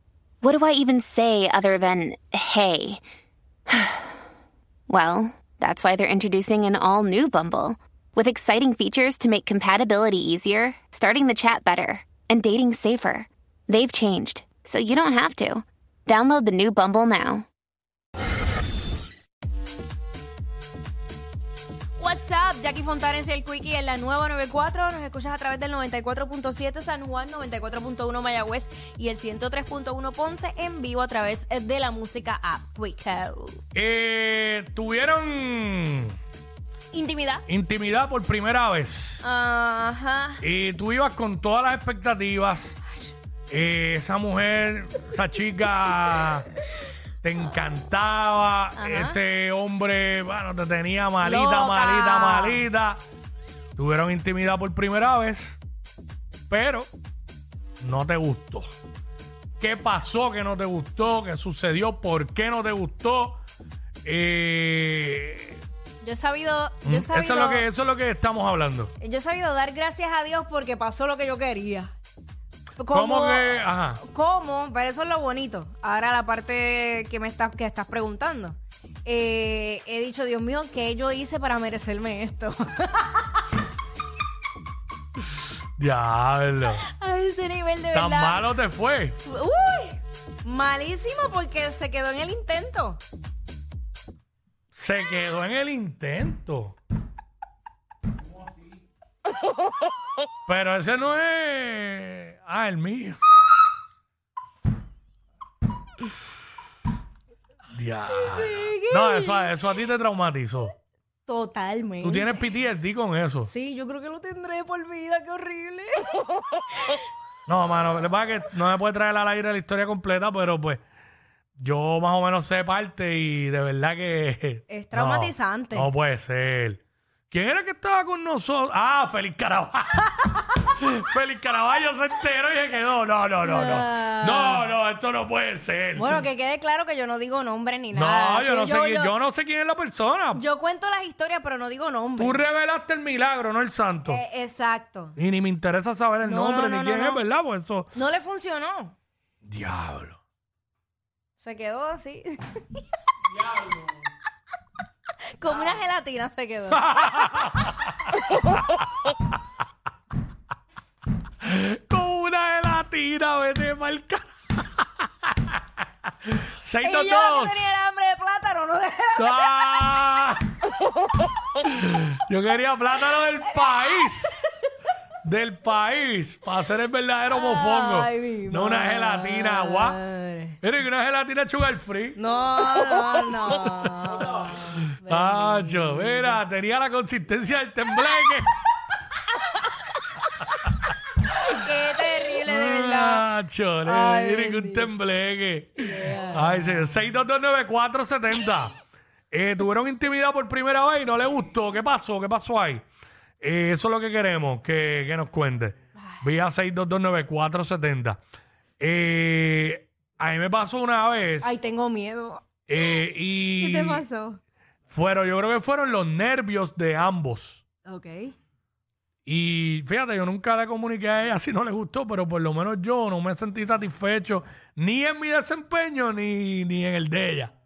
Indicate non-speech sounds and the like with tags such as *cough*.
what do I even say other than hey? *sighs* well, that's why they're introducing an all new Bumble with exciting features to make compatibility easier, starting the chat better, and dating safer. They've changed, so you don't have to. Download the new Bumble now. What's up, Jackie Fontanes y el Quickie en la nueva 94. Nos escuchas a través del 94.7 San Juan, 94.1 Mayagüez y el 103.1 Ponce en vivo a través de la música app. We go. Eh, tuvieron Intimidad. intimidad por primera Ah. vez. Ajá. Y tú ibas con todas las expectativas. Eh, esa mujer, esa chica, te encantaba. Ese hombre, bueno, te tenía malita, Loca. malita, malita. Tuvieron intimidad por primera vez, pero no te gustó. ¿Qué pasó que no te gustó? ¿Qué sucedió? ¿Por qué no te gustó? Eh, Yo he sabido. Mm, Yo he Eso es, sabido, lo que, eso es lo que estamos hablando. yo he sabido dar gracias a Dios porque pasó lo que yo quería. Como- ¿Cómo que? Ajá. ¿Cómo? Pero eso es lo bonito. Ahora la parte que me estás, que estás preguntando. Eh, he dicho, Dios mío, ¿qué yo hice para merecerme esto? Diablo. A ese nivel de Tan verdad. malo te fue. Uy, malísimo porque se quedó en el intento. Se quedó en el intento. Pero ese no es. Ah, el mío. Diablo. No, eso, a- eso a ti te traumatizó. Totalmente. Tú tienes PTSD con eso. Sí, yo creo que lo tendré por vida, qué horrible. No, mano, lo que pasa es que no me puede traer al aire la historia completa, pero pues yo más o menos sé parte y de verdad que... *laughs* Es traumatizante. No, no puede ser. ¿Quién era que estaba con nosotros? Ah, Félix Caraballo. *laughs* Félix Caraballo se enteró y se quedó. No, no, no, no. No, no, esto no puede ser. *laughs* Ah. Bueno, que quede claro que yo no digo nombre ni nada. no, yo Sí, no, sé quién, yo no sé quién es la persona. yo cuento las historias, pero no digo nombres. Tú revelaste el milagro, no el santo. Eh, exacto. y ni me interesa saber el no, nombre no, ni no, quién no. es, ¿verdad? Pues eso... No le funcionó. Diablo. Se quedó así. *laughs* Como una gelatina se *laughs* quedó. Ah, con una gelatina, vete mal ca- *laughs* y yo 622. no tenía el hambre de plátano, no dejé. Ah. *laughs* Yo quería plátano del país. Del país. Para ser el verdadero mofongo. Ay, mi No una gelatina agua. madre. Mira, que una gelatina sugar free. Mm, No, *laughs* no, no. mm, Tacho, mira, tenía la consistencia del tembleque. Qué terrible, de Ah. verdad. Nacho, le- Ay, miren que un bendito. tembleque. Ay, *laughs* señor. 6229470. Eh, tuvieron intimidad por primera vez y no le gustó. ¿Qué pasó? ¿Qué pasó ahí? Eh, eso es lo que queremos que, que nos cuente. Vía 6229470. Eh, a mí me pasó una vez. Ay, tengo miedo. eh, y ¿Qué te pasó? Fueron, yo creo que fueron los nervios de ambos. Ok. Y fíjate, yo nunca le comuniqué a ella *laughs* si no le gustó, pero por lo menos yo no me sentí satisfecho ni en mi desempeño ni, ni en el de ella.